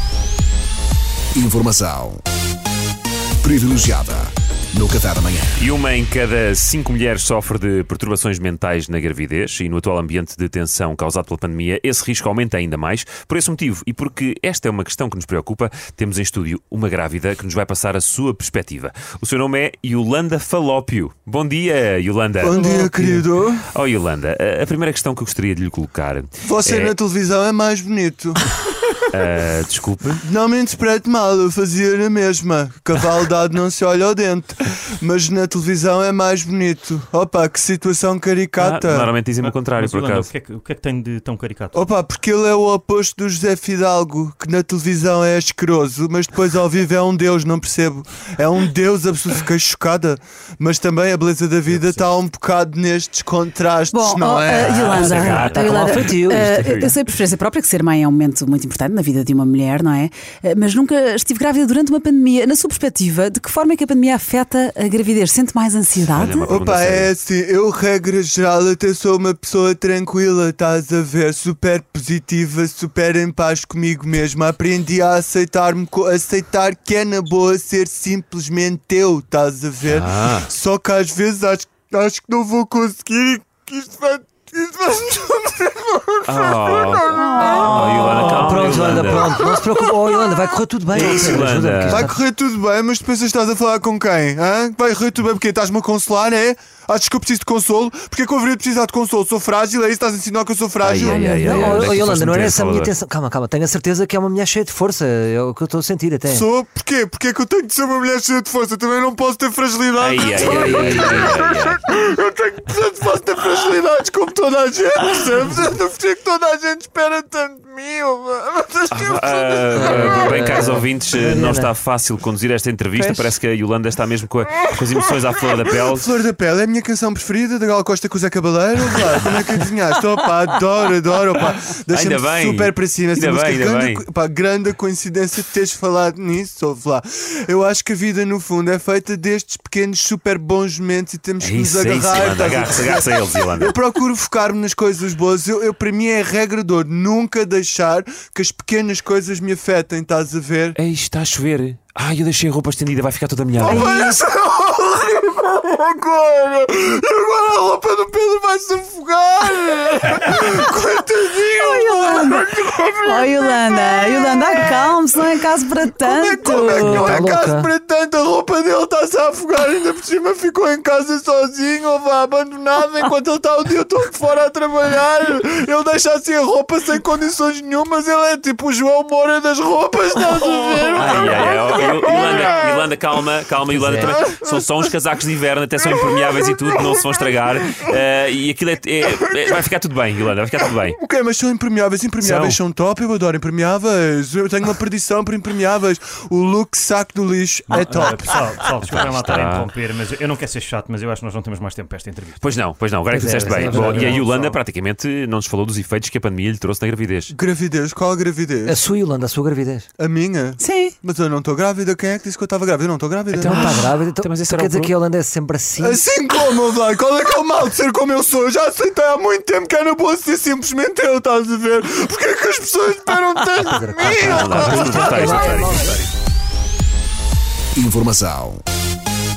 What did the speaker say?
Informação privilegiada no Café da Manhã. E uma em cada cinco mulheres sofre de perturbações mentais na gravidez e no atual ambiente de tensão causado pela pandemia, esse risco aumenta ainda mais. Por esse motivo e porque esta é uma questão que nos preocupa, temos em estúdio uma grávida que nos vai passar a sua perspectiva. O seu nome é Yolanda Falópio. Bom dia, Yolanda. Bom dia, querido. Oh, Yolanda, a- a primeira questão que eu gostaria de lhe colocar. Você é, na televisão é mais bonito. ah, desculpe. Não me interprete mal, eu fazia a mesma. Cavalo dado não se olha ao dente. Mas na televisão é mais bonito. Opa, que situação Ah, caricata. normalmente dizem-me o contrário, Mas, por Yolanda, acaso. O que, é que, o que é que tem de tão caricato? Opa, porque ele é o oposto do José Fidalgo, que na televisão é asqueroso, mas depois ao vivo é um deus, não percebo. É um deus absoluto, fiquei chocada. Mas também a beleza da vida está um bocado nestes contrastes, Bom, não oh, é? eh, Yolanda, essa gata, oh, como Yolanda, alfaiatil, eh, isto é. eu sei por preferência própria que ser mãe é um momento muito importante na vida de uma mulher, não é? Eh, Mas nunca estive grávida durante uma pandemia. Na sua perspectiva, de que forma é que a pandemia afeta a gravidez? Sente mais ansiedade? Olha, uma pergunta Opa, séria. é assim, eu regra geral até sou uma pessoa tranquila, estás a ver, super positiva, super em paz comigo mesma. Aprendi a aceitar-me, co- aceitar que é na boa ser simplesmente eu, estás a ver? Ah. Só que às vezes acho, acho que não vou conseguir, que isto vai. Isto vai... Oh, oh, Yolanda, calma, Ah, pronto, Yolanda, Yolanda. pronto. Não se preocupe. Oh, Yolanda, vai correr tudo bem. É isso, Ajuda-me, Yolanda. que isto Vai está- correr tudo bem, mas depois estás a falar com quem? hã? Vai correr tudo bem porque estás-me a consolar, é? Achas que eu preciso de consolo? Porque é que eu haveria de precisar de consolo? Sou frágil, é isso? Estás a ensinar que eu sou frágil? Ai, ai, ai, Não, ai, oh, Yolanda, oh, Yolanda, não era foste essa a muito enroladora. minha intenção. Calma, calma. Tenho a certeza que é uma mulher cheia de força. É o que eu estou a sentir até. Sou? Porquê? Porquê é que eu tenho de ser uma mulher cheia de força? Também não posso ter Ai, fragilidades. ai, ai, ai, ai, ai, ai. Eu tenho portanto, posso ter fragilidades como toda a gente, percebes? Eu não percebo que toda a gente espera tanto de mim. Mas acho que é eu Ah, bem, caros ouvintes, não está fácil conduzir esta entrevista. Parece que a Yolanda está mesmo com, a- com as emoções à flor da pele. Flor da Pele é a minha canção preferida da Gal Costa com o Zé Cabaleiro. Claro, como é que adivinhaste? Opa, adoro, adoro. Opa. Deixa-me Ainda bem. super para cima. Essa Ainda música. bem, ainda grande, bem. co- pá, grande coincidência de teres falado nisso. Ouve lá. Eu acho que a vida, no fundo, é feita destes pequenos super bons momentos e temos É que nos isso, é isso, agarrar. tá? Yolanda. estás a Agarra-se agarra-se a eles, Yolanda. Eu procuro focar-me nas coisas boas. Eu, eu, para mim é regra de ouro nunca deixar que as pequenas coisas me afetem, estás a ver? Ei, está a chover. Ai, eu deixei a roupa estendida, vai ficar toda molhada. Olha só, é agora! E agora a roupa do Pedro vai se afogar! Coitadinho! Oh, Yolanda, Yolanda, acalme-se, não é caso para Como é, tanto. que- como é que não é Tá louca. caso para tanto? A roupa dele está-se a afogar, ainda por cima ficou em casa sozinho, ou vá abandonado enquanto ele está o dia todo fora a trabalhar. Ele deixa assim a roupa sem condições nenhumas, ele é tipo o João Moura das roupas, estás a ver? Ai, ai, ai. Oh, Yo- Yolanda, Yolanda, calma, calma, Yolanda. é. Também. São só uns casacos de inverno, até são impermeáveis e tudo, não se vão estragar. Ah, e aquilo é, é- é- Vai ficar tudo bem, Yolanda, vai ficar tudo bem. Ok, mas são impermeáveis. Impermeáveis São. são, top, eu adoro impermeáveis. Eu tenho uma perdição por impermeáveis. O look saco do lixo é Ah, top. pessoal, pessoal, desculpem lá estar a está. interromper, mas eu não quero ser chato, mas eu acho que nós não temos mais tempo para esta entrevista. Pois não, pois não, agora é que Pois é, disseste bem. pois é, Bom, pois e é. a Yolanda praticamente não nos falou dos efeitos que a pandemia lhe trouxe na gravidez. Gravidez, qual a gravidez? A sua Yolanda, a sua gravidez. A minha? Sim. Mas eu não estou grávida. Quem é que disse que eu estava grávida? Eu não estou grávida. Então está grávida. Então, tá mas esse tu era quer o dizer que a Yolanda é sempre assim? Assim como, Vlad, qual é que é o mal de ser como eu sou? Eu já aceitei há muito tempo que era boa ser simplesmente eu, estás a ver? Porque é que as pessoas esperam tanto de Não dá, mim? vamos cortar isto, cortar isto. Informação